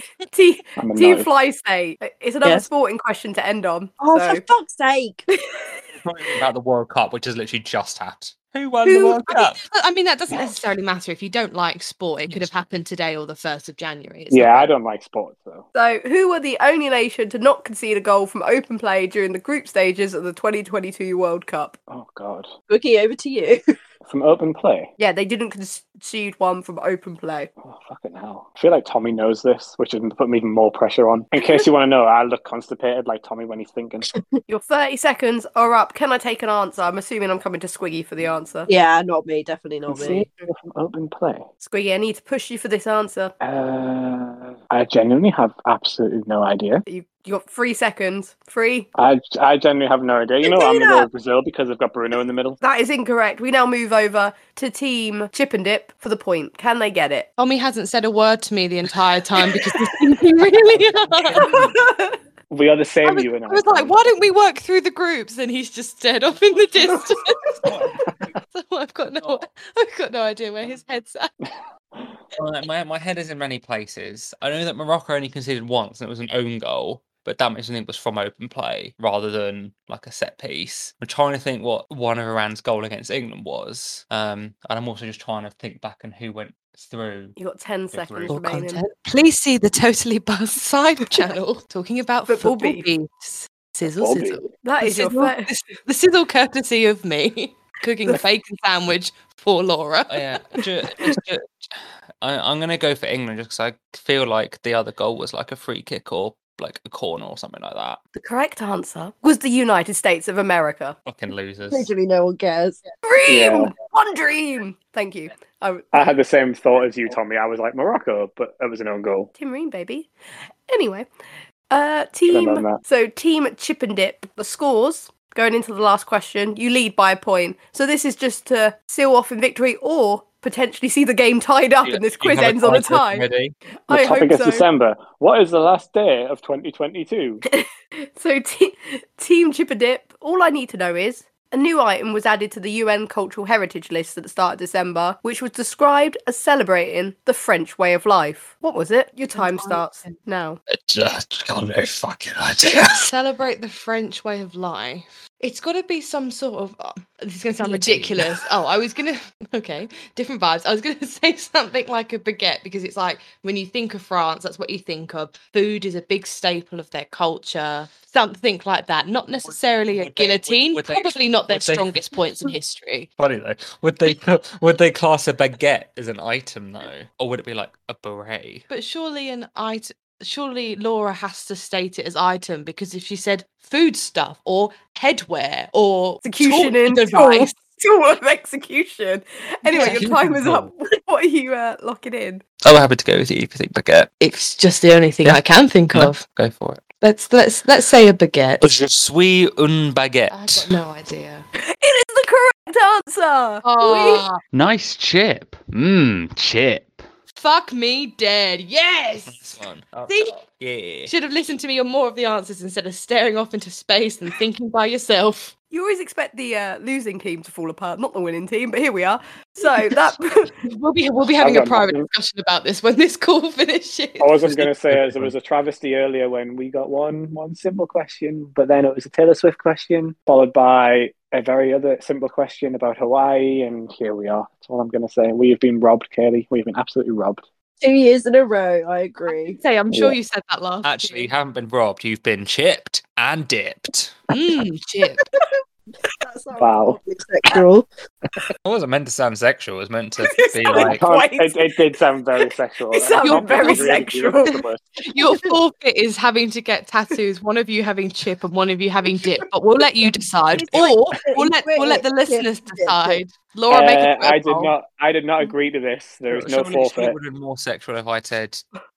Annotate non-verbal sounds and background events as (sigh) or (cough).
T- I'm Team annoyed. Fly State. It's another Yes. sporting question to end on. Oh, so- for fuck's sake! Talking about the World Cup, which has literally just happened. Who won Who- the World I mean, Cup? that- I mean, that doesn't necessarily matter if you don't like sport. It could have happened today or the first of January. It's not yeah, like- I don't like sports though. So, who were the only nation to not concede a goal from open play during the group stages of the 2022 World Cup? Oh god, (laughs) Boogie, over to (laughs) you. from open play. Yeah, they didn't concede one from open play. Oh fucking hell! I feel like Tommy knows this, which has put me even more pressure on. In case you want to know, I look constipated like Tommy when he's thinking. Your 30 seconds are up. Can I take an answer? I'm assuming I'm coming to Squiggy for the answer. Yeah, not me. Definitely not See, me. from open play. Squiggy, I need to push you for this answer. Uh, I genuinely have absolutely no idea. You, you got three seconds. Three. I, I genuinely have no idea. You You know, do what? I'm gonna go that. with Brazil because I've got Bruno in the middle. That is incorrect. We now move over to Team Chip and Dip for the point. Can they get (laughs) it? Tommy hasn't said a word to me the entire time (laughs) because he's thinking really hard. We are the same. I was, you and I. I was like, why don't we work through the groups? And he's just stared off (laughs) in the distance. (laughs) so I've got no, I've got no idea where his head's at. Uh, my, my head is in many places. I know that Morocco only conceded once and it was an own goal, but that makes me think it was from open play rather than like a set piece. I'm trying to think what one of Iran's goal against England was. Um, and I'm also just trying to think back on who went through. You got 10 seconds For remaining. (laughs) Please see the Totally Buzz side (laughs) channel talking about Football football, beef. beefs. Sizzle, Bobby. sizzle. That The is your sizzle- fir- (laughs) this, the sizzle courtesy of me (laughs) cooking The- a bacon sandwich for Laura. Oh, yeah, ju- it's ju- (sighs) I, am gonna go for England just because I feel like the other goal was like a free kick or like a corner or something like that. The correct answer was the United States of America. Fucking losers. (laughs) Literally, no one cares. Dream! Yeah. One dream! Thank you. I, I had the same thought as you, Tommy. I was like Morocco, but it was an own goal. Tim Ream, baby. Anyway, uh, done team. that. So team Chip and Dip. The scores going into the last question. You lead by a point. So this is just to seal off in victory, or potentially see the game tied up, You- and this you quiz have ends on a title tie. already? The I topic hope is so. December. What is the last day of 2022? So te- team Chip and Dip. All I need to know is. A new item was added to the UN Cultural Heritage List at the start of December, which was described as celebrating the French way of life. What was it? Your time starts now. I just got no fucking idea. Celebrate the French way of life. It's got to be some sort of. oh, this is going to sound ridiculous. oh, I was going to. (laughs) Okay, different vibes. I was going to (laughs) say something like a baguette because it's like when you think of France, that's what you think of. Food is a big staple of their culture. Something like that. Not necessarily would a they- would- guillotine. would they- probably not their would they- (laughs) strongest points in history. Funny though, would they (laughs) would they class a baguette as an item though, or would it be like a beret? But surely an item. Surely Laura has to state it as item because if she said food stuff or headwear or Execution torture in device, (laughs) Tool of execution. Anyway, Yeah. your time is up. (laughs) What are you uh, locking in? Oh, happy to go with you if you think baguette. it's just the only thing Yeah. I can think No. of. Go for it. Let's let's let's say a baguette. Je suis un I've got (laughs) baguette. no idea. It is the correct answer. Oh, Nice chip. Mmm, chip. fuck me dead. Nice Yes. one. Oh, See? Yeah. Should have listened to me on more of the answers instead of staring off into space and thinking by yourself. You always expect the uh, losing team to fall apart, not the winning team, but here we (laughs) are. So that We'll be we'll be having a got private nothing. discussion about this when this call (laughs) finishes. I wasn't going to say as there was a travesty earlier when we got one one simple question, but then it was a Taylor Swift question followed by a very other simple question about Hawaii, and here we are. That's all I'm going to say. We have been robbed, Kaylee. We have been absolutely (laughs) robbed. Two years in a row, I agree. (laughs) I'd Say, I'm sure Yeah. you said that last. Actually, you haven't been robbed. You've been chipped and dipped. mm, chip. That sounds Wow. awfully (laughs) sexual. It wasn't meant to sound sexual. It was meant to (laughs) It be sounded like. quite- It, it, it did (laughs) sound very sexual. It and I sounded can't very believe I really sexual. did the (laughs) worst. (laughs) Your forfeit is having to get tattoos. One of you having chip and one of you having dip. But we'll let you decide, It's or we'll it's let we'll let the British chip, listeners dip, dip. decide. Laura, make Uh, a I I did not. I did not agree to this. There is no Surely- surely it forfeit. would have been more sexual if I said